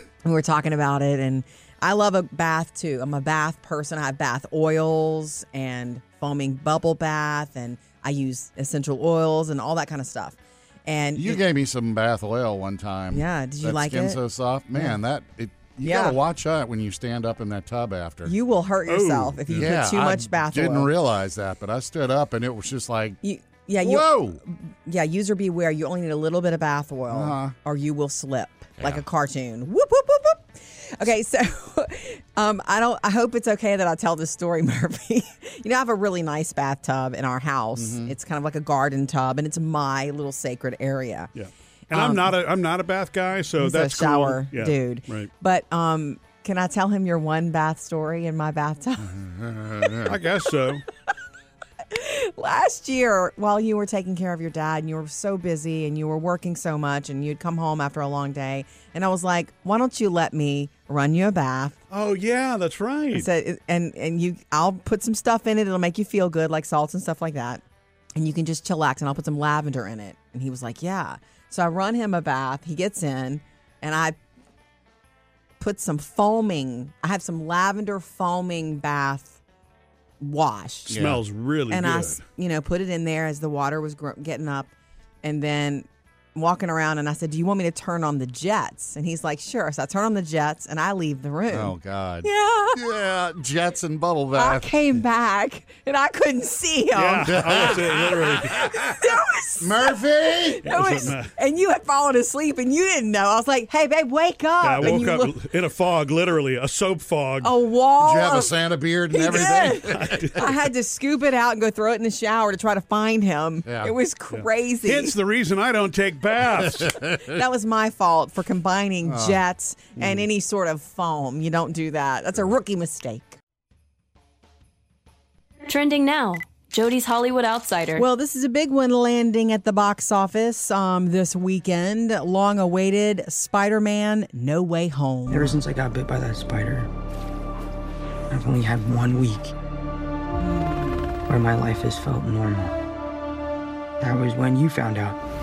We were talking about it, and I love a bath too. I'm a bath person. I have bath oils and foaming bubble bath, and I use essential oils and all that kind of stuff. And You it- gave me some bath oil one time. Yeah, did you that like skin it? so soft, man. That it, you Yeah. gotta watch out when you stand up in that tub after. you will hurt yourself if you Oh, yeah, put too I much bath Didn't oil. realize that, but I stood up and it was just like, you, yeah, you whoa. yeah, user beware. You only need a little bit of bath oil, Uh-huh. or you will slip like a cartoon. Whoop whoop whoop whoop. Okay, so um, I don't. I hope it's okay that I tell this story, Murphy. you know, I have a really nice bathtub in our house. Mm-hmm. It's kind of like a garden tub, and it's my little sacred area. Yeah. And I'm not a I'm not a bath guy, so Um, He's that's a shower cool. Yeah, dude. Right. But um, can I tell him your one bath story in my bathtub? I guess so. last year while you were taking care of your dad and you were so busy and you were working so much and you'd come home after a long day and i was like why don't you let me run you a bath Oh yeah, that's right. I said, and and you i'll put some stuff in it it'll make you feel good like salts and stuff like that and you can just chillax and i'll put some lavender in it and he was like yeah so i run him a bath he gets in and i put some foaming i have some lavender foaming bath wash Smells really and good. I, s- you know, put it in there as the water was gr- getting up, and then walking around. And I said, "Do you want me to turn on the jets?" And he's like, "Sure." So I turn on the jets, and I leave the room. Oh, God. Yeah, Yeah, jets and bubble I bath. came back, and I couldn't see him. yeah, I was saying literally. There was. Murphy! there was was- a mess. and you had fallen asleep and you didn't know. I was like, hey, babe, wake up. I and woke you Oh, up in a fog, literally a soap fog. a wall. Did you have a of- Santa beard He and everything? did. I had to scoop it out and go throw it in the shower to try to find him. Yeah. It was crazy. Hence the reason I don't take paths. That was my fault for combining jets and any sort of foam. You don't do that. That's a rookie mistake. Trending now Jody's Hollywood Outsider. Well, this is a big one landing at the box office um, this weekend. Long awaited Spider Man No Way Home. Ever since I got bit by that spider, I've only had one week where my life has felt normal. That was when you found out.